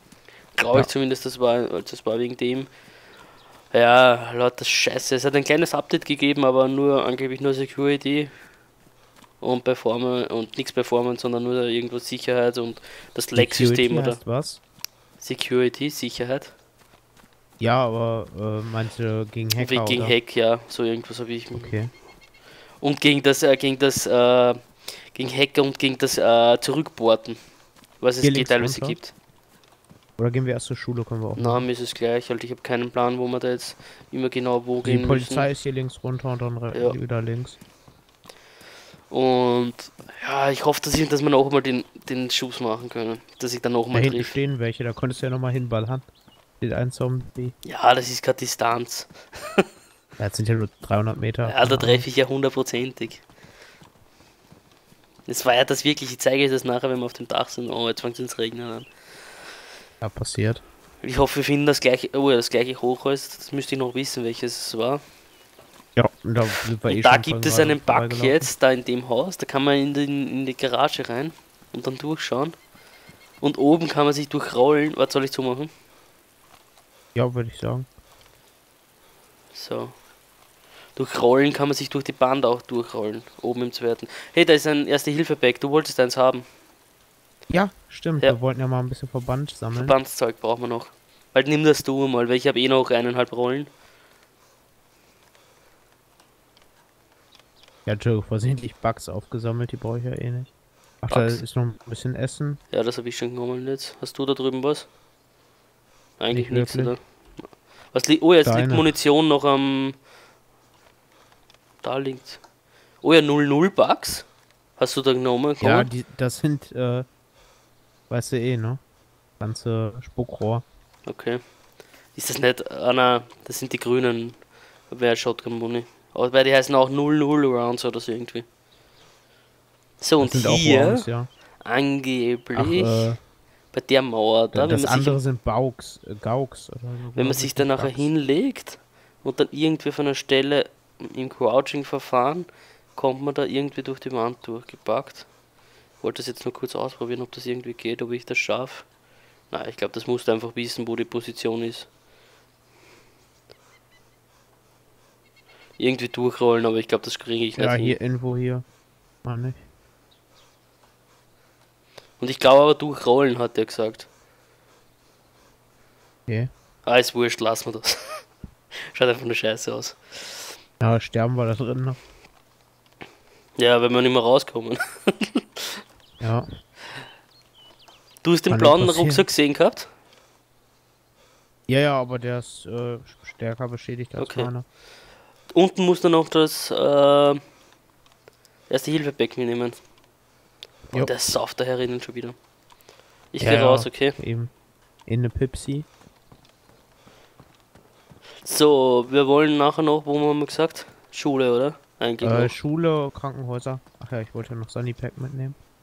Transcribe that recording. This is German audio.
Glaube ich Ja. zumindest, das war, das war wegen dem. Ja, lauter Scheiße. Es hat ein kleines Update gegeben, aber nur angeblich nur Security und Performance und nichts Performance, sondern nur irgendwo Sicherheit und das Lag-System oder was? Security, Sicherheit. Ja, aber äh, meinst gegen Hacker Wie gegen oder? Hack, ja, so irgendwas habe ich. Okay. Und gegen das, äh, gegen das, äh, gegen Hacker und gegen das äh, Zurückporten. Was es Hier geht links teilweise runter? gibt. Oder gehen wir erst zur Schule, können wir auch. Na, mir ist es gleich, halt, ich habe keinen Plan, wo wir da jetzt immer genau wo die gehen Polizei ist hier links runter und dann Ja. wieder links. müssen. Und ja, ich hoffe, dass, ich, dass wir noch mal den, den Schuss machen können. Dass ich dann noch Da mal hinten triff. stehen welche, da konntest du ja nochmal hinballern. Steht ein Zombie. Ja, das ist keine Distanz. Ja, jetzt sind ja nur 300 Meter. Ja, da treffe ich ja hundertprozentig. Das war ja das wirklich, ich zeige euch das nachher, wenn wir auf dem Dach sind. Oh, jetzt fängt es ins Regnen an. Ja, passiert. Ich hoffe, wir finden das gleiche, oh ja, das gleiche Hochhaus. Das müsste ich noch wissen, welches es war. Ja, und da wir eh Und da gibt es gerade einen Bug jetzt, da in dem Haus. Da kann man in, den, in die Garage rein und dann durchschauen. Und oben kann man sich durchrollen. Was soll ich zumachen? Ja, würde ich sagen. So. Durchrollen kann man sich durch die Band auch durchrollen. Oben im zweiten. Hey, da ist ein Erste-Hilfe-Bag. Du wolltest eins haben. Ja, stimmt. Ja. Wir wollten ja mal ein bisschen Verband sammeln. Verbandszeug brauchen wir noch. Weil nimm das du mal, weil ich habe eh noch eineinhalb Rollen. Ja, Joe, versehentlich Bugs aufgesammelt, die brauche ich ja eh nicht. Ach, Bugs? da ist noch ein bisschen Essen. Ja, das habe ich schon genommen jetzt. Hast du da drüben was? Eigentlich Nicht nichts, oder? Was liegt? Oh, jetzt liegt Deine. Munition noch am. Da liegt. Oh ja, 00 Bugs. Hast du da genommen? Ja, Komm. die, das sind, äh, weißt du eh, ne? Ganze Spuckrohr. Okay. Ist das nicht. Ah, nein, das sind die grünen. Wer Shotgun Muni. Aber weil die heißen auch 00 Rounds oder so irgendwie. So, und Das auch hier Rounds, ja. angeblich Ach, äh, bei der Mauer da, das man sich andere sind Bauks, äh, Gauks oder so. Wenn man sich ich, dann nachher hinlegt und dann irgendwie von einer Stelle im Crouching-Verfahren kommt man da irgendwie durch die Wand durchgepackt. Wollte das jetzt nur kurz ausprobieren, ob das irgendwie geht, ob ich das schaffe. Nein, ich glaube, das musst du einfach wissen, wo die Position ist. Irgendwie durchrollen, aber ich glaube, das kriege ich nicht Ja, hin. hier, irgendwo hier. Ah, nicht. Und ich glaube aber durchrollen, hat er gesagt. Okay. Ah, ist wurscht, lassen wir das. Schaut einfach nur scheiße aus. Ja, sterben wir da drin noch. Ja, wenn wir nicht mehr rauskommen. Ja. Du hast den Kann blauen. Rucksack gesehen gehabt? Ja, ja, aber der ist äh, stärker beschädigt als Okay. meiner. Unten musst du noch das äh, erste Hilfebeck Oh, Jo. der sauft da herinnen schon wieder. Ich Ja, geh ja. raus, okay? Eben. In eine Pipsi. So, wir wollen nachher noch, wo haben wir gesagt? Schule, oder? Eigentlich Äh. Schule, Krankenhäuser. Ach ja, ich wollte noch Sunnypack mitnehmen.